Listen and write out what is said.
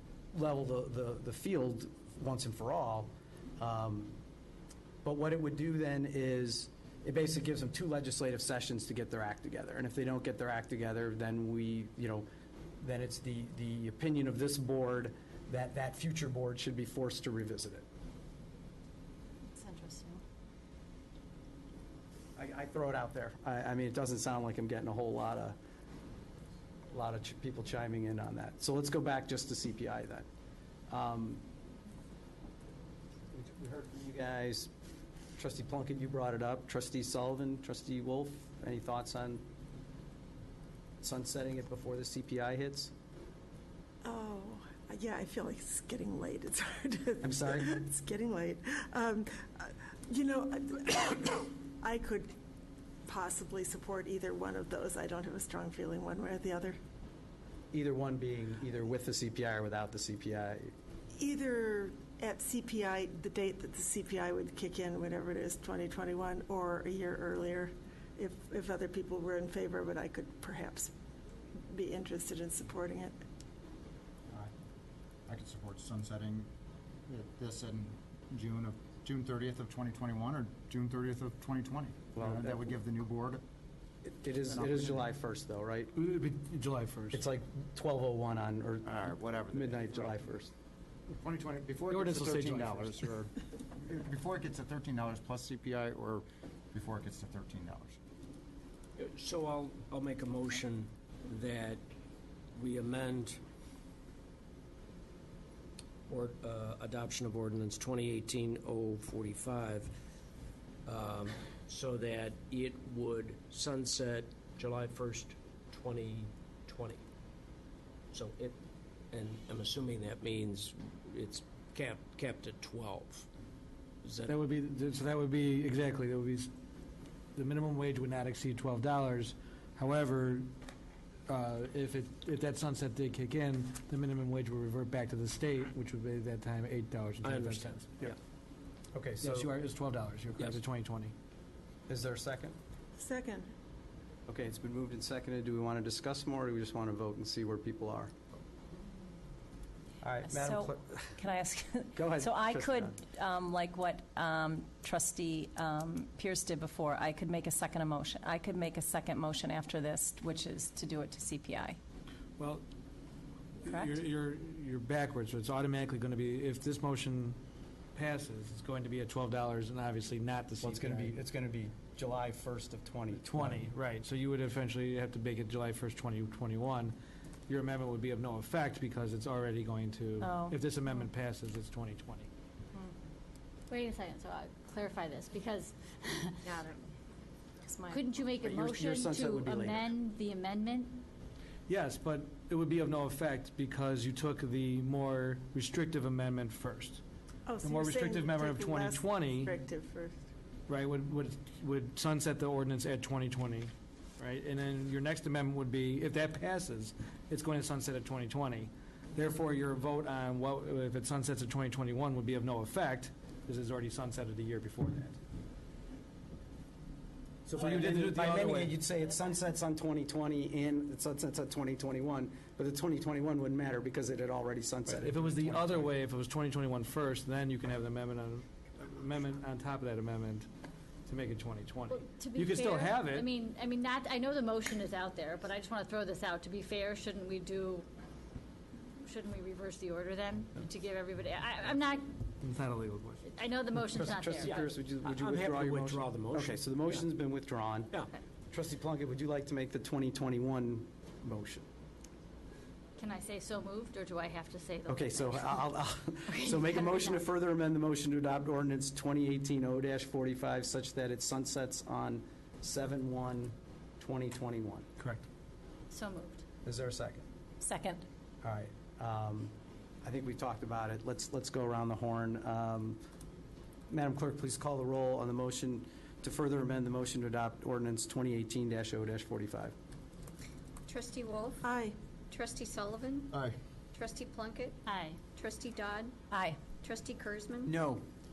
level the, the, the field once and for all. Um, But what it would do then is, it basically gives them two legislative sessions to get their act together. And if they don't get their act together, then we, you know, then it's the, the opinion of this board that that future board should be forced to revisit it. It's interesting. I, I throw it out there. I, I mean, it doesn't sound like I'm getting a whole lot of, a lot of ch- people chiming in on that. So let's go back just to CPI then. Um, we- We heard from you guys, trustee Plunkett, you brought it up, trustee Sullivan, trustee Wolf, any thoughts on sunsetting it before the CPI hits? Oh, yeah, I feel like it's getting late. It's hard to. I'm sorry? It's getting late. Um, uh, You know, I could possibly support either one of those. I don't have a strong feeling one way or the other. Either one being either with the CPI or without the CPI. Either at CPI, the date that the CPI would kick in, whatever it is, 2021, or a year earlier, if, if other people were in favor, but I could perhaps be interested in supporting it. I could support sunsetting it- this in June of, June 30th of 2021 or June 30th of 2020. You Well, know, that- That would give the new board, It- It is, it is July 1st though, right? It'd be July 1st. It's like 12:01 on, or or whatever. the- midnight, July 1st. 2020, before The it ordinance gets to will say July $13 or, before it gets to $13 plus CPI or before it gets to $13. So I'll, I'll make a motion that we amend or, uh, adoption of ordinance 2018-045, um, so that it would sunset July 1st, 2020. So it, and I'm assuming that means it's capped, capped at 12. Is that That would be, so that would be, exactly, that would be, s- the minimum wage would not exceed twelve dollars. However, uh, if it, if that sunset did kick in, the minimum wage would revert back to the state, which would be at that time eight dollars and I twenty-five understand. cents. Yeah. Okay, so. Yes, you are, it's twelve dollars, you're correct, Yes. it's twenty twenty. Is there a second? Second. Okay, it's been moved and seconded. Do we want to discuss more, or do we just want to vote and see where people are? All right, Madam So- Clerk, Can I ask? go ahead. So I Trustee could, Dunn. um, like what um, trustee um, Pierce did before, I could make a second emotion, I could make a second motion after this, which is to do it to CPI. Well, Correct? you're, you're, you're backwards, so it's automatically gonna be, if this motion passes, it's going to be at twelve dollars and obviously not the CPI. Well, it's going to be, it's going to be July 1st of 2020. 20, right, so you would essentially have to make it July 1st, 2021. Your amendment would be of no effect because it's already going to, Oh. if this amendment passes, it's 2020. Wait a second, so I'll clarify this, because Got it. Because my, couldn't you make a But your- your motion sunset to would be later. amend the amendment? Yes, but it would be of no effect because you took the more restrictive amendment first, Oh, so The more you're saying restrictive amendment of take the less 2020. Restrictive first. right? Would, would would sunset the ordinance at 2020, right? And then your next amendment would be, if that passes, it's going to sunset at 2020. Therefore, your vote on what, if it sunsets at 2021 would be of no effect, because it's already sunsetted a year before that. So by amending it the By other amending way. it, you'd say it sunsets on 2020 and it sunsets on 2021, but the 2021 wouldn't matter because it had already sunsetted. If it was the other way, if it was 2021 first, then you can have an amendment on, amendment on top of that amendment to make it 2020. Well, to be You can still fair, have I it. mean, I mean, not, I know the motion is out there, but I just want to throw this out. To be fair, shouldn't we do, shouldn't we reverse the order then, to give everybody, I, I'm not, It's not a legal question. I know the motion's not there. Trustee Pierce, would you, would you I'm happy withdraw to your motion? withdraw the motion. Okay, so the motion's been withdrawn. Yeah. Trustee Plunkett, would you like to make the 2021 motion? Can I say so moved, or do I have to say the? Okay, so I'll, I'll- so make a motion to further amend the motion to adopt ordinance 2018-0-45 such that it sunsets on 7/1/2021. Correct. So moved. Is there a second? second. All right. um, I think we talked about it. Let's, let's go around the horn. Um, Madam Clerk, please call the roll on the motion to further amend the motion to adopt ordinance 2018-0-45. Trustee Wolf, Aye. Trustee Sullivan, Aye. Trustee Plunkett, Aye. Trustee Dodd, Aye. Trustee Kurzman, No.